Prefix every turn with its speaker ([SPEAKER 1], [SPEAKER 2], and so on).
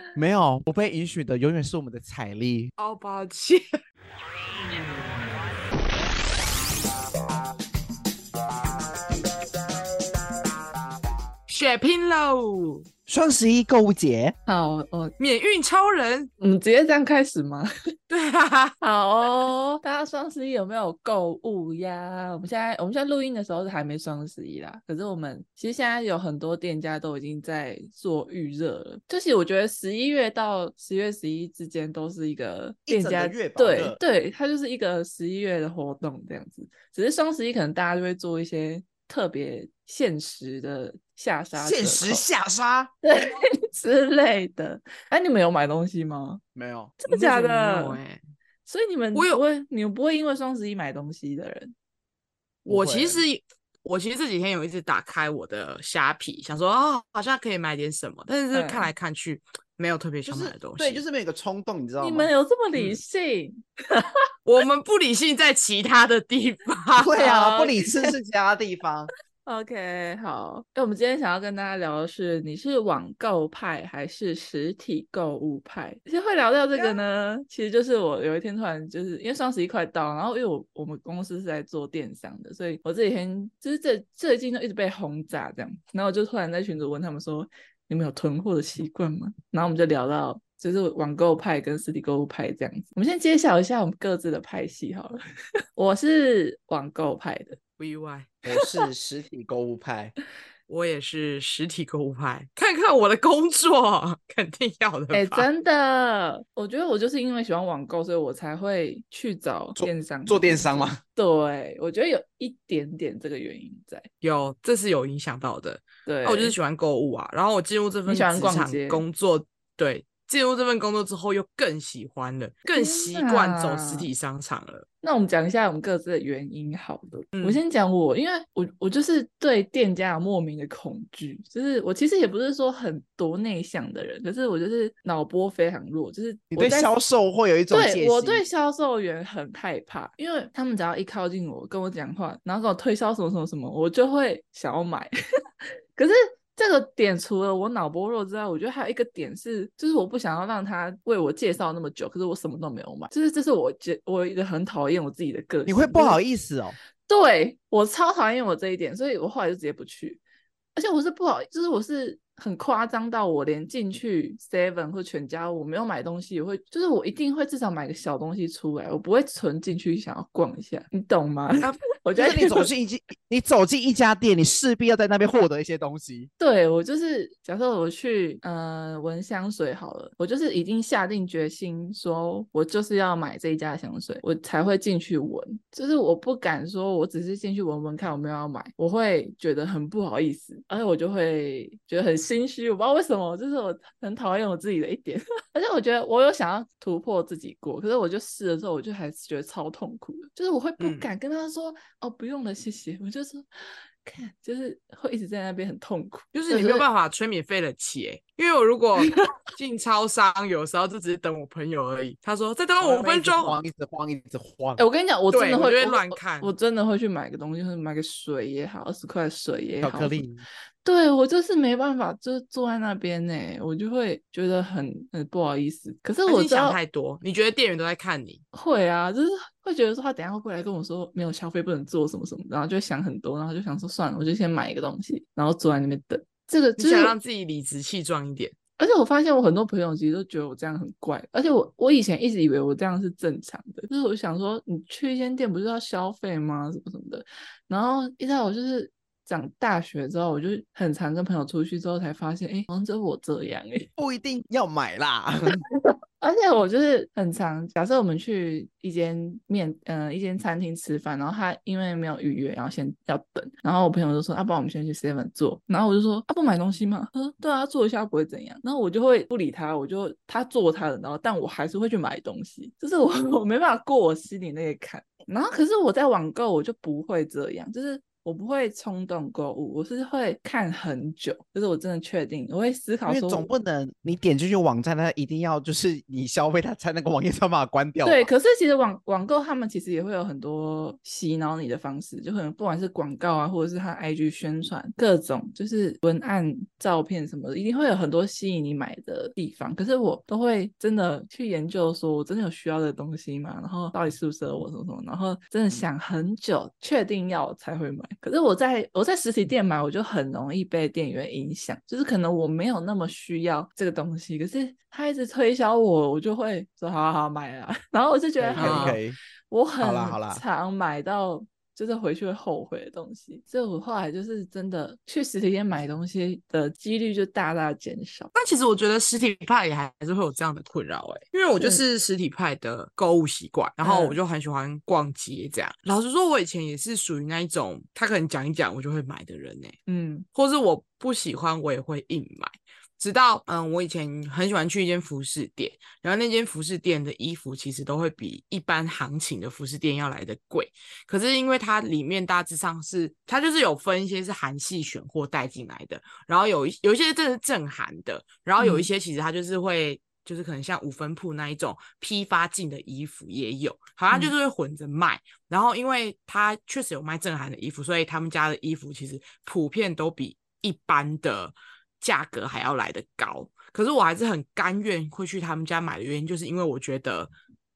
[SPEAKER 1] 没有不被允许的，永远是我们的彩礼。
[SPEAKER 2] 哦，抱歉。血拼喽！
[SPEAKER 1] 双十一购物节，
[SPEAKER 3] 好，我
[SPEAKER 2] 免运超人，
[SPEAKER 3] 我们直接这样开始吗？
[SPEAKER 2] 对啊，
[SPEAKER 3] 好哦， 大家双十一有没有购物呀？我们现在我们现在录音的时候是还没双十一啦，可是我们其实现在有很多店家都已经在做预热了。就是我觉得十一月到十月十一之间都是一个
[SPEAKER 1] 一
[SPEAKER 3] 店
[SPEAKER 1] 整
[SPEAKER 3] 家
[SPEAKER 1] 个月吧
[SPEAKER 3] 对
[SPEAKER 1] 的
[SPEAKER 3] 对，它就是一个十一月的活动这样子。只是双十一可能大家就会做一些特别限时的下杀折
[SPEAKER 1] 限时
[SPEAKER 3] 扣
[SPEAKER 1] 下杀，
[SPEAKER 3] 对之类的。哎、你们有买东西吗？
[SPEAKER 1] 没有，哎
[SPEAKER 3] 真的假的？
[SPEAKER 2] 我目前没有欸
[SPEAKER 3] 所以你们
[SPEAKER 2] 我有
[SPEAKER 3] 不会，你们不会因为双十一买东西的人。
[SPEAKER 2] 我
[SPEAKER 1] 不
[SPEAKER 2] 其
[SPEAKER 1] 会
[SPEAKER 2] 实我其实这几天有一直打开我的虾皮，想说哦，好像可以买点什么，但是看
[SPEAKER 3] 嗯
[SPEAKER 2] 来看去没有特别
[SPEAKER 1] 就
[SPEAKER 2] 想
[SPEAKER 1] 是
[SPEAKER 2] 买的东西。
[SPEAKER 1] 对，就是没有一个冲动，你知道吗？
[SPEAKER 3] 你们有这么理
[SPEAKER 2] 嗯
[SPEAKER 3] 性？
[SPEAKER 2] 我们不理性在其他的地方。
[SPEAKER 1] 对啊，
[SPEAKER 3] 好
[SPEAKER 1] 不 理智是其他地方。
[SPEAKER 3] OK，好，那我们今天想要跟大家聊的是，你是网购派还是实体购物派？其实会聊到这个呢，其实就是我有一天突然就是因为双十一快到，然后因为我我们公司是在做电商的，所以我这几天就是这最近都一直被轰炸这样，然后我就突然在群组问他们说，你们有囤货的习惯吗？然后我们就聊到就是网购派跟实体购物派这样子。我们先揭晓一下我们各自的派系好了， 我是网购派的。
[SPEAKER 2] 不意外，
[SPEAKER 1] 我是实体购物派，
[SPEAKER 2] 我也是实体购物派。看看我的工作，肯定要的吧。
[SPEAKER 3] 哎、真的，我觉得我就是因为喜欢网购，所以我才会去找
[SPEAKER 1] 做
[SPEAKER 3] 电商
[SPEAKER 1] 做
[SPEAKER 3] 的工
[SPEAKER 1] 电商
[SPEAKER 3] 作
[SPEAKER 1] 吗？？
[SPEAKER 3] 对，我觉得有一点点这个原因在。
[SPEAKER 2] 有，这是有影响到的。
[SPEAKER 3] 对，
[SPEAKER 2] 啊那我就是喜欢购物啊，然后我进入这份
[SPEAKER 3] 喜
[SPEAKER 2] 职
[SPEAKER 3] 欢逛
[SPEAKER 2] 场
[SPEAKER 3] 街
[SPEAKER 2] 工作，对，进入这份工作之后又更喜欢了，更
[SPEAKER 3] 天
[SPEAKER 2] 习惯走实
[SPEAKER 3] 哪
[SPEAKER 2] 体商场了。
[SPEAKER 3] 那我们讲一下我们各自的原因好了。我
[SPEAKER 2] 嗯
[SPEAKER 3] 先讲我，因为我我就是对店家有莫名的恐惧，就是我其实也不是说很多内向的人，可是我就是脑波非常弱，就是
[SPEAKER 1] 你
[SPEAKER 3] 我
[SPEAKER 1] 对
[SPEAKER 3] 在
[SPEAKER 1] 销售会有一种戒
[SPEAKER 3] 对我
[SPEAKER 1] 心
[SPEAKER 3] 对销售员很害怕，因为他们只要一靠近我，跟我讲话，然后跟我推销什么什么什么，我就会想要买。 可是这个点除了我脑波弱之外，我觉得还有一个点是，就是我不想要让他为我介绍那么久，可是我什么都没有买，就是这是我觉我一个很讨厌我自己的个性。
[SPEAKER 1] 你会不好
[SPEAKER 3] 思？
[SPEAKER 1] 意思哦。
[SPEAKER 3] 对我超讨厌我这一点，所以我后来就直接不去。而且我是不好，就是我是很夸张到我连进去 Seven 或全家我没有买东西，我会就是我一定会至少买个小东西出来，我不会存进去想要逛一下，你懂吗？
[SPEAKER 2] 啊
[SPEAKER 3] 我觉得
[SPEAKER 1] 就是你走进一家，你走进一家店，你势必要在那边获得一些东西。
[SPEAKER 3] 对我就是，假设我去呃闻香水好了，我就是已经下定决心说，我就是要买这一家的香水，我才会进去闻。就是我不敢说，我只是进去闻闻看，我没有要买，我会觉得很不好意思，而且我就会觉得很心虚。我不知道为什么，就是我很讨厌我自己的一点。 而且我觉得我有想要突破自己过，可是我就试的时候，我就还是觉得超痛苦的，就是我会不
[SPEAKER 2] 嗯
[SPEAKER 3] 敢跟他说、哦不用了，谢谢，我就说。看，就是会一直在那边很痛苦，
[SPEAKER 2] 就是你没有办法催免费的钱，因为我如 果进超商，有时候就只是等我朋友而已。他说再等
[SPEAKER 1] 我
[SPEAKER 2] 我五分钟，
[SPEAKER 1] 晃一直晃，一直晃
[SPEAKER 3] 哎、。我跟你讲，我真
[SPEAKER 2] 对
[SPEAKER 3] 的
[SPEAKER 2] 我
[SPEAKER 3] 会
[SPEAKER 2] 就会
[SPEAKER 3] 我
[SPEAKER 2] 乱
[SPEAKER 3] 我
[SPEAKER 2] 看
[SPEAKER 3] 我真的会去买个东西，就是买个水也好，二十块水也
[SPEAKER 1] 巧
[SPEAKER 3] 好，
[SPEAKER 1] 克力。
[SPEAKER 3] 对我就是没办法，就是坐在那边呢、我就会觉得很很不好意思。可是
[SPEAKER 2] 还是
[SPEAKER 3] 我
[SPEAKER 2] 你
[SPEAKER 3] 知
[SPEAKER 2] 想
[SPEAKER 3] 道
[SPEAKER 2] 太多，你觉得店员都在看你，
[SPEAKER 3] 会啊，就是会觉得说他等一下会不会来跟我说没有消费不能做什么什么，然后就会想很多，然后就想说算了，我就先买一个东西，然后坐在那边等。这个
[SPEAKER 2] 你
[SPEAKER 3] 就是
[SPEAKER 2] 想
[SPEAKER 3] 我
[SPEAKER 2] 让自己理直气壮一点。
[SPEAKER 3] 而且我发现我很多朋友其实都觉得我这样很怪，而且我我以前一直以为我这样是正常的，就是我想说你去一间店不是要消费吗？什么什么的，然后一直到我就是长大学之后，我就很常跟朋友出去之后才发现，哎、好像只有我这样哎、诶
[SPEAKER 1] 不一定要买啦，
[SPEAKER 3] 而且我就是很常，假设我们去一间面，呃，一间餐厅吃饭，然后他因为没有预约，然后先要等，然后我朋友就说，啊，不然我们先去 Seven 坐，然后我就说，啊，不买东西吗？他说，对啊，坐一下不会怎样。然后我就会不理他，我就他做他的，然后但我还是会去买东西，就是
[SPEAKER 1] 嗯
[SPEAKER 3] 我我没办法过我心里那个坎。然后可是我在网购我就不会这样，就是我不会冲动购物，我是会看很久，就是我真的确定，我会思考
[SPEAKER 1] 因为
[SPEAKER 3] 说
[SPEAKER 1] 总不能你点进去网站，它一定要就是你消费，它才那个网页才把它关掉吧。
[SPEAKER 3] 对，可是其实网网购他们其实也会有很多洗脑你的方式，就可能不管是广告啊，或者是他 IG 宣传各种，就是文案、照片什么的，一定会有很多吸引你买的地方。可是我都会真的去研究，说我真的有需要的东西吗？然后到底适不适合我什么什么，然后真
[SPEAKER 1] 嗯
[SPEAKER 3] 的想很久，确定要才会买。可是我在我在实体店买，我就很容易被店员影响，就是可能我没有那么需要这个东西，可是他一直推销我，我就会说好好好买啊。 然后我就觉得
[SPEAKER 1] 哎可以
[SPEAKER 3] 很，
[SPEAKER 1] 可以可以。
[SPEAKER 3] 我
[SPEAKER 1] 好啦好啦
[SPEAKER 3] 很常买到就是回去会后悔的东西，所以我后来就是真的去实体店买东西的几率就大大减少。
[SPEAKER 2] 但其实我觉得实体派也还是会有这样的困扰哎、因为我就
[SPEAKER 3] 对
[SPEAKER 2] 是实体派的购物习惯，然后
[SPEAKER 3] 嗯
[SPEAKER 2] 我就很喜欢逛街这样。老实说，我以前也是属于那一种，他可能讲一讲我就会买的人哎、
[SPEAKER 3] 嗯
[SPEAKER 2] 或是我不喜欢我也会硬买。直到嗯，我以前很喜欢去一间服饰店，然后那间服饰店的衣服其实都会比一般行情的服饰店要来的贵，可是因为它里面大致上是它就是有分一些是韩系选货带进来的，然后有一有一些真的是正韩的，然后有一
[SPEAKER 3] 嗯
[SPEAKER 2] 些其实它就是会。就是可能像五分铺那一种批发进的衣服也有，好像就是会混着卖。然后因为它确实有卖正韩的衣服，所以他们家的衣服其实普遍都比一般的价格还要来得高。可是我还是很甘愿会去他们家买的原因，就是因为我觉得